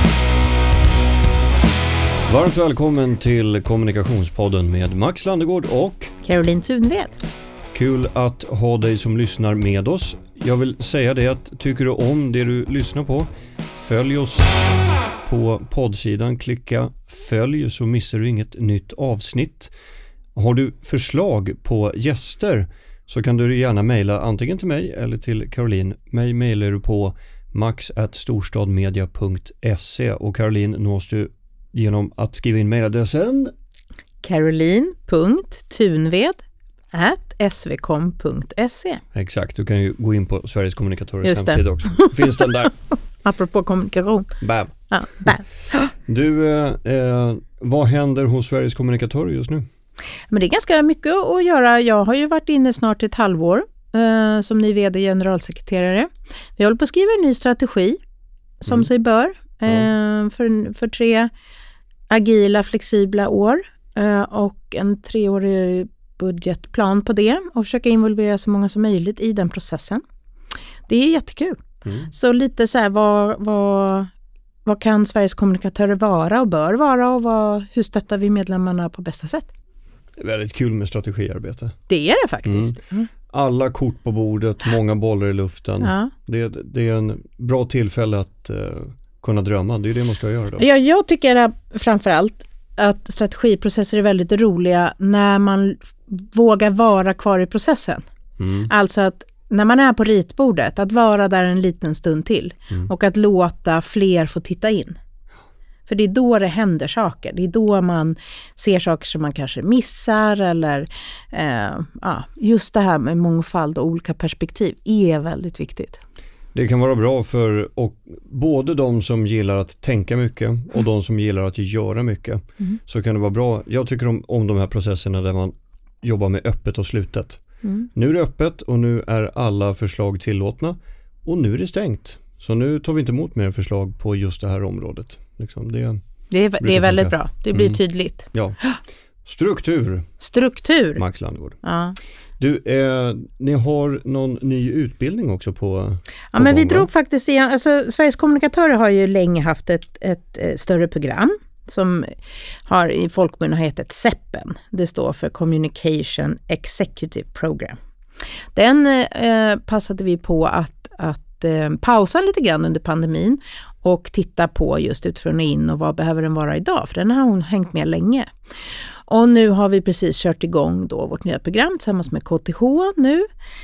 Varmt välkommen till Kommunikationspodden med Max Landegård och Caroline Tunved. kul att ha dig som lyssnar med oss. Jag vill säga det att tycker du om det du lyssnar på, följ oss på poddsidan. Klicka följ så missar du inget nytt avsnitt. Har du förslag på gäster så kan du gärna mejla antingen till mig eller till Caroline. Mig mejlar du på max.storstadmedia.se och Caroline nås du genom att skriva in mejladressen Caroline.tunved svkom.se Exakt, du kan ju gå in på Sveriges kommunikatörers hemsida också. Finns den där. Apropå kommunikation. Bam. Ja, där. Du, eh, eh, vad händer hos Sveriges kommunikatörer just nu? Men det är ganska mycket att göra. Jag har ju varit inne snart ett halvår eh, som ny vd generalsekreterare. Vi håller på att skriva en ny strategi som Mm. sig bör eh, för, för tre agila, flexibla år eh, och en treårig budgetplan på det och försöka involvera så många som möjligt i den processen. Det är jättekul. Mm. Så lite så här, vad, vad, vad kan Sveriges kommunikatörer vara och bör vara och vad, hur stöttar vi medlemmarna på bästa sätt? Det är väldigt kul med strategiarbete. Det är det faktiskt. Mm. Alla kort på bordet, många bollar i luften. Ja. Det, det är en bra tillfälle att eh, kunna drömma. Det är det man ska göra då. Ja, jag tycker framförallt att strategiprocesser är väldigt roliga när man vågar vara kvar i processen. Mm. Alltså att när man är på ritbordet, att vara där en liten stund till Mm. och att låta fler få titta in. För det är då det händer saker. Det är då man ser saker som man kanske missar eller eh, ja, just det här med mångfald och olika perspektiv är väldigt viktigt. Det kan vara bra för och, både de som gillar att tänka mycket och de som gillar att göra mycket. Mm. Så kan det vara bra. Jag tycker om, om de här processerna där man jobbar med öppet och slutet. Mm. Nu är det öppet och nu är alla förslag tillåtna och nu är det stängt. Så nu tar vi inte emot mer förslag på just det här området. Liksom det, Det är, det är väldigt funka. bra. Det blir Mm. tydligt. ja. Struktur, Struktur. Max Landgård. Ja. Du, eh, ni har någon ny utbildning också på Ja, på men vi drog faktiskt igen, alltså Sveriges kommunikatörer har ju länge haft ett, ett, eh, större program som har i folkmun har hetat SEPen. Det står för Communication Executive Program. Den eh, passade vi på att, att eh, pausa lite grann under pandemin och titta på just utifrån och in och vad behöver den vara idag? För den har hon hängt med länge. Och nu har vi precis kört igång då vårt nya program tillsammans med KTH nu.